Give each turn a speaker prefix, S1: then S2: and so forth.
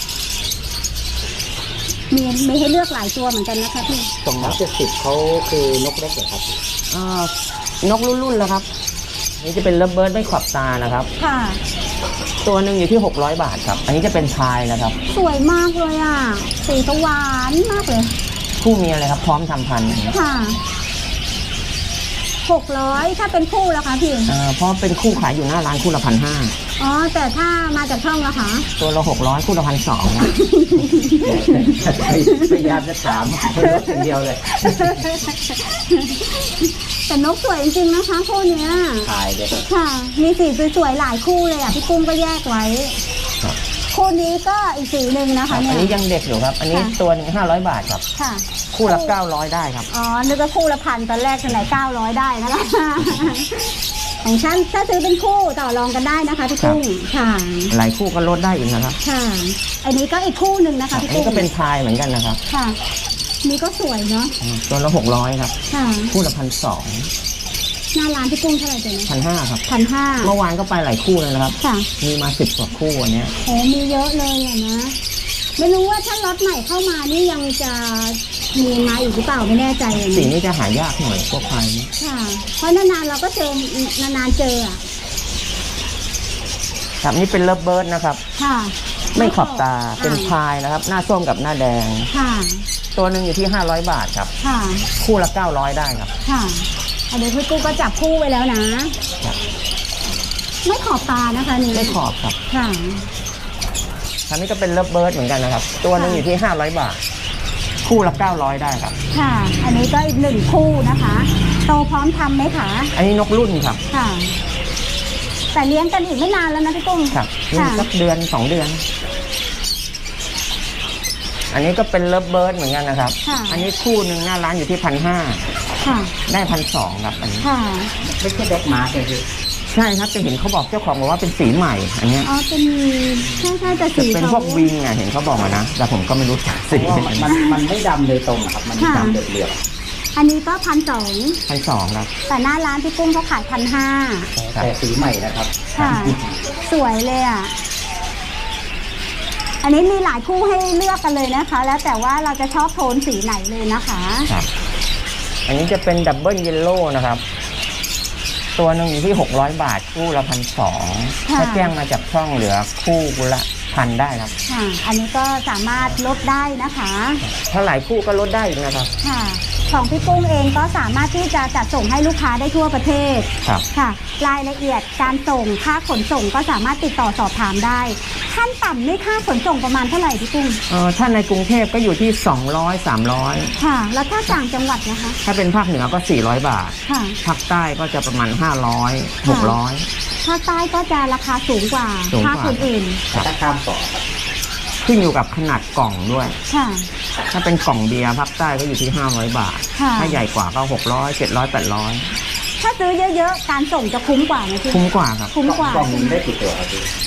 S1: มีมีให้เลือกหลายตัวเหมือนกันนะคะพี่
S2: ตรงนั้นเจ็ดสิบเขาคือนกเล็กเหรอครับ
S3: เอ่อนกรุ่นๆแล้วครับ นี่จะเป็นเลิฟเบิร์ดไม่ขอบตานะครับ
S1: ค่ะ
S3: ตัวหนึ่งอยู่ที่ 600 บาทครับ อันนี้จะเป็นพายนะครับ
S1: สวยมากเลยอะ สีสวานมากเลย
S3: คู่เมียเลยครับ พร้อมทำพันธุ์
S1: ค่ะหกร้อยถ้าเป็นคู่แล้วคะพี่
S3: อ่าเพราะเป็นคู่ขายอยู่หน้าร้านคู่ละพันห้า
S1: อ๋อ แต่ถ้ามาจากช่องละคะ
S3: ตัวละหกร้อยคู่ละพันสองนะ
S2: พยายามจะถามเป็นรถอย่างเดียวเลย
S1: แต่นกสวยจริงๆนะคะคู่เนี้ย
S2: ถ่ายเลย
S1: ค่ะ มีสีสวยๆหลายคู่เลยอะพี่กุ้งก็แยกไว้
S3: ครับ
S1: คู่นี้ก็อีกสีหนึ่งนะ
S3: ครั
S1: คะ
S3: บ
S1: เนี่
S3: อัน
S1: ย
S3: นี้ยังเด็กอยู่ครับ อันนี้
S1: ค่ะ
S3: ตัวหนึงห้าร้อยบาทครับ
S1: ค่ะ
S3: คู่ละเก้าร้อยได้ครับ
S1: อ๋อ นึกว่าคู่ละพันตอนแรกทางไหนเก้าร้อยได้นะคะ ของฉันถ้าซื้อเป็นคู่ต่อรองกันได้นะคะพี่กุ้งค่ะ
S3: หลายคู่ก็ลดได้อีกนะครับ
S1: ค่ะ อันนี้ก็อีกคู่หนึ่งนะคะ
S3: อั
S1: พี่
S3: นนี้
S1: กุ้ง
S3: ก็เป็นพายเหมือนกันนะครับ
S1: ค่ะ นี่ก็สวยเนาะ
S3: ตัวละหกร้อยครับ
S1: ค่ะ
S3: คู่ละพันสอง
S1: หน้าร้านพี่กุ้งเท่าไหร่เจ๊
S3: พันห้าครับ
S1: พันห้า
S3: เมื่อวานก็ไปหลายคู่เลยนะครับ
S1: ค่ะ
S3: มีมาสิบกว่าคู่วันเนี้ย
S1: โอ้มีเยอะเลยอะนะ ไม่รู้ว่าถ้าล็อตใหม่เข้ามานี่ยังจะมีมาอีกหรือเปล่าไม่แน่ใจอะนะ
S3: สีนี้จะหายากหน่อยพวกพายนี้
S1: ค่ะ เพราะนานๆเราก็เจอนานๆเจออะ
S3: ครับนี่เป็นเลิฟเบิร์ดนะครับ
S1: ค่ะ
S3: ไม่ขอบตา เป็น
S1: ค่ะ
S3: พายนะครับ หน้าส้มกับหน้าแดง
S1: ค่ะ
S3: ตัวหนึ่งอยู่ที่ 500 บาทครับ
S1: ค่ะ
S3: คู่ละ 900 ได้ครับ
S1: ค่ะอันนี้พี่กู้ก็จับคู่ไว้แล้วนะ
S3: ครับ
S1: ไม่ขอบตานะคะนี่
S3: ไม่ขอบครับ
S1: ค่ะ
S3: คันนี้ก็เป็นเลิฟเบิร์ดเหมือนกันนะครับ ตัวหนึ่งอยู่ที่ 500 บาท คู่ละ 900 ได้ครับ
S1: ค่ะ อันนี้ก็อีกหนึ่งคู่นะคะ โตพร้อมทำไหมคะ
S3: อันนี้นกรุ่นครับ
S1: ค่ะ แต่เลี้ยงกันอีกไม่นานแล้วนะพี่กุ้ง
S3: ครับนี่
S1: ค่ะ
S3: สักเดือน2เดือน อันนี้ก็เป็นเลิฟเบิร์ดเหมือนกันนะครับ
S1: ค่ะ
S3: อันนี้คู่หนึ่งหน้าร้านอยู่ที่พันห้า
S1: ค่ะ
S3: ได้พันสองครับอันนี้
S1: ค่ะ
S2: ไม่ใช่แบ็กมาร์กเลยพี่
S3: ใช่ครับจะเห็นเขาบอกเจ้าของบอกว่าเป็นสีใหม่ อันเนี้ย
S1: อ๋อ เป็นใช่ใช่แต่
S3: จะ
S1: สี
S3: เป็น
S1: เขา
S3: พวกวิงอะเห็นเขาบอกมานะแต่ผมก็ไม่รู้จักสี
S2: เพราะว่ามันมันไม่ดำเลยตรงอะครับ มันดำเหลือบ
S1: อันนี้ก็พันสอง
S3: พันสองครับ
S1: แต่หน้าร้านพี่กุ้งเขาขายพันห้า
S2: ๆแต่สีใหม่นะครับ
S1: ค่ะ สวยเลยอะ อันนี้มีหลายคู่ให้เลือกกันเลยนะคะ แล้วแต่ว่าเราจะชอบโทนสีไหนเลยนะคะ
S3: ครับ อันนี้จะเป็นดับเบิลเยลโล่นะครับ ตัวหนึ่งอยู่ที่ 600 บาทคู่ละพันสอง
S1: ค่ะ
S3: ถ้าแจ้งมาจากช่องเหลือคู่ละพันได้ครับ
S1: ค่ะ อันนี้ก็สามารถลดได้นะคะ
S3: ถ้าหลายคู่ก็ลดได้อีกนะครับ
S1: ค่ะ ของพี่กุ้งเองก็สามารถที่จะจัดส่งให้ลูกค้าได้ทั่วประเทศ
S3: ครับ
S1: ค่ะ รายละเอียดการส่งค่าขนส่งก็สามารถติดต่อสอบถามได้ ขั้นต่ำนี่ค่าขนส่งประมาณเท่าไหร่พี่กุ้ง
S3: เออถ้าในกรุงเทพก็อยู่ที่ 200 300
S1: ค่ะ แล้วถ้าต่างจังหวัดนะคะ
S3: ถ้าเป็นภาคเหนือก็ 400 บาท
S1: ค่ะ
S3: ภาคใต้ก็จะประมาณ 500 600
S1: ภาคใต้ก็จะราคาสูงกว่า
S3: สูงกว่า
S1: ภาคอื่น
S3: ครับ
S2: ถ้าข้ามเกาะครับ
S3: ขึ้นอยู่กับขนาดกล่องด้วย
S1: ๆค่ะ
S3: ถ้าเป็นกล่องเบียร์ภาคใต้ก็อยู่ที่ 500 บาท
S1: ค่ะ
S3: ถ้าใหญ่กว่าก็ 600 700 800
S1: ถ้าซื้อเยอะๆ การส่งจะคุ้มกว่าไหมพี่
S3: คุ้มกว่าครับ
S1: คุ้มกว่าก
S2: ล่องหนึงได้กี่ตัวครับพี่